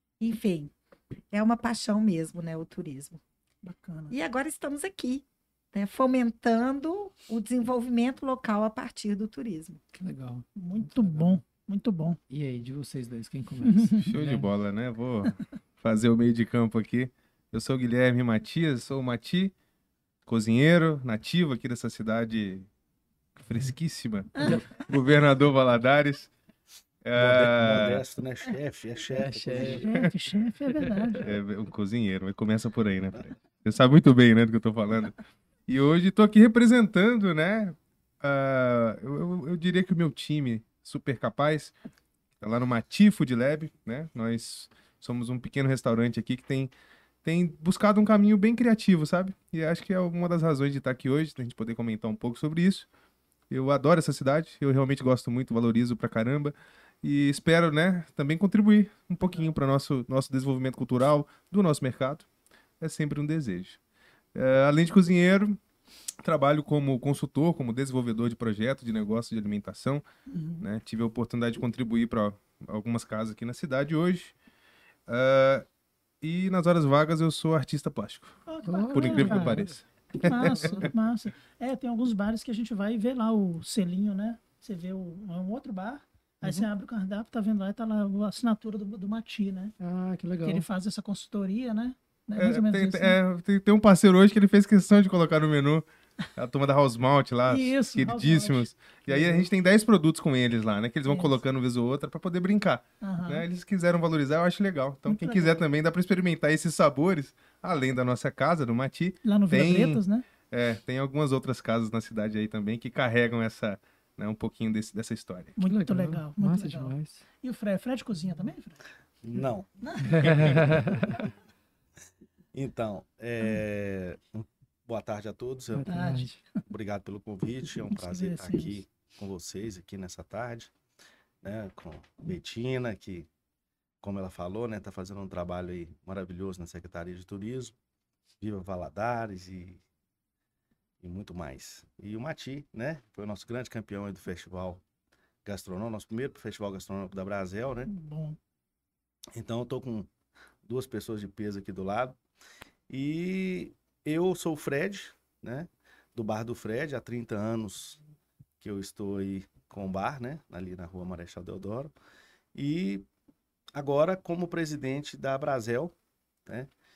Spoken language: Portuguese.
enfim. É uma paixão mesmo, né, o turismo. Bacana. E agora estamos aqui, né, fomentando o desenvolvimento local a partir do turismo. Que legal. Muito bom, muito bom. E aí, de vocês dois, quem começa? Show de Né? bola, né? Vou fazer o meio de campo aqui. Eu sou o Guilherme Matias, sou o Mati, cozinheiro nativo aqui dessa cidade fresquíssima. Governador Valadares. É, Modesto, né? Chefe, é chefe. É chefe. Chefe, é verdade. é um cozinheiro, mas começa por aí, né? Fred? Você sabe muito bem, né, do que eu tô falando. E hoje tô aqui representando, né? ah, eu, eu- diria que o meu time super capaz tá lá no Matifo de Lab, né? Nós somos um pequeno restaurante aqui que tem tem buscado um caminho bem criativo, sabe? E acho que é uma das razões de estar aqui hoje, da gente poder comentar um pouco sobre isso. Eu adoro essa cidade, eu realmente gosto muito, valorizo pra caramba. E espero, né, também contribuir um pouquinho para nosso nosso desenvolvimento cultural do nosso mercado. É sempre um desejo. É, além de cozinheiro, trabalho como consultor, como desenvolvedor de projetos de negócio de alimentação. Uhum. né? Tive a oportunidade de contribuir para algumas casas aqui na cidade hoje. Ah, e nas horas vagas eu sou artista plástico, Ah, que Por bacana, por incrível que cara. pareça. Que massa, que massa. É, tem alguns bares que a gente vai ver lá o selinho, né? Você vê o, é um outro bar, aí você abre o cardápio, tá vendo lá e tá lá a assinatura do, do Mati, né? Ah, que legal. Que ele faz essa consultoria, né? É É, mais ou menos tem, isso. né? é, tem- tem um parceiro hoje que ele fez questão de colocar no menu a turma da House Malt lá, Isso, queridíssimos. E aí a gente tem 10 produtos com eles lá, né? Que eles vão Isso. colocando uma vez ou outra para poder brincar. Aham. né? Eles quiseram valorizar, eu acho legal. Então, Muito quem legal. quiser também dá para experimentar esses sabores, além da nossa casa, do Mati. Lá no Vila tem- Pretas, né? É, tem algumas outras casas na cidade aí também que carregam essa, né, um pouquinho desse- dessa história. Muito legal, muito Massa legal. demais. E o Fred? Fred cozinha também, Fred? Não. Então, é, um- boa tarde a todos. Boa tarde. Obrigado pelo convite. É um prazer estar aqui com vocês aqui nessa tarde, né? Com Betina, que, como ela falou, né, tá fazendo um trabalho aí maravilhoso na Secretaria de Turismo. Viva Valadares e e muito mais. E o Mati, né, foi o nosso grande campeão do festival gastronômico, nosso primeiro festival gastronômico da Brasel, né? Bom. Então eu tô com duas pessoas de peso aqui do lado. E eu sou o Fred, né? Do Bar do Fred, há 30 anos que eu estou aí com o bar, né? Ali na rua Marechal Deodoro. E agora como presidente da Brasel, né?